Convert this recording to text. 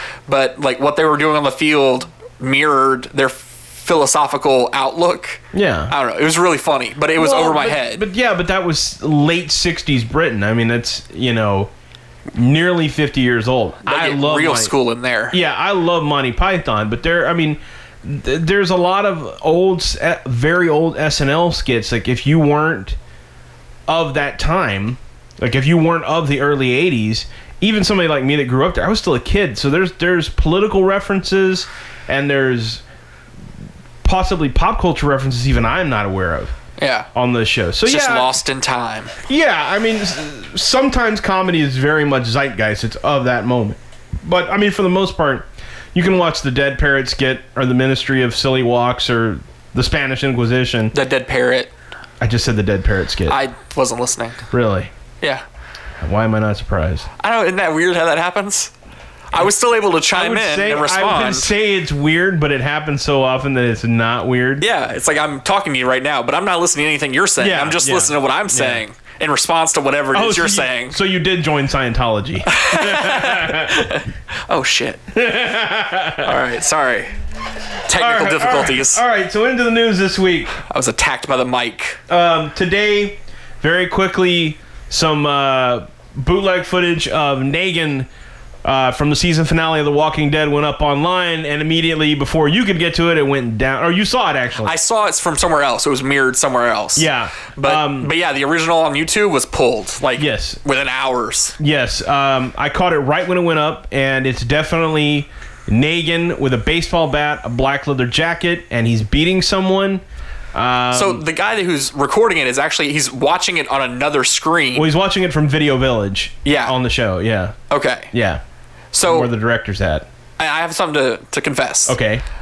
but like what they were doing on the field mirrored their philosophical outlook. Yeah. I don't know. It was really funny, but it was Well, over my but- head. But yeah, but that was late '60s Britain. I mean, that's you know, nearly 50 years old. I They get love real my- school in there. Yeah, I love Monty Python, but there, I mean, th- there's a lot of old, s- eh, very old SNL skits. Like if you weren't of that time, like if you weren't of the early '80s, even somebody like me that grew up there, I was still a kid. So there's there's political references, and there's possibly pop culture references even I'm not aware of yeah. on this show. So It's Oh, yeah, just lost in time. yeah, I mean, s- sometimes comedy is very much zeitgeist. It's of that moment. But I mean, for the most part, you can watch the Dead Parrot skit or the Ministry of Silly Walks or the Spanish Inquisition. The dead parrot. I just said the Dead Parrot skit. I wasn't listening. really? Yeah. Why am I not surprised? I don't. Isn't that weird how that happens? I was still able to chime in say, and I would respond. say it's weird, but it happens so often that it's not weird. yeah, it's like I'm talking to you right now, but I'm not listening to anything you're saying. Yeah, I'm just yeah, listening to what I'm saying in response to whatever it is Oh, so you're you- saying. So you did join Scientology. Oh shit. all right. Sorry. Technical All right, difficulties. All right, all right, so into the news this week. I was attacked by the mic. um, today, very quickly, some uh, bootleg footage of Negan uh, from the season finale of The Walking Dead went up online, and immediately before you could get to it, it went down. Or you saw it actually. I saw it's from somewhere else. It was mirrored somewhere else. Yeah. But Um, but yeah, the original on YouTube was pulled like Yes. within hours. yes, um, I caught it right when it went up, and it's definitely Negan with a baseball bat, a black leather jacket, and he's beating someone. Um, So the guy that who's recording it is actually he's watching it on another screen. well, he's watching it from Video Village. Yeah. Oh. On the show. Yeah. okay. Yeah. So Where the director's at. I I have something to, to confess. Okay.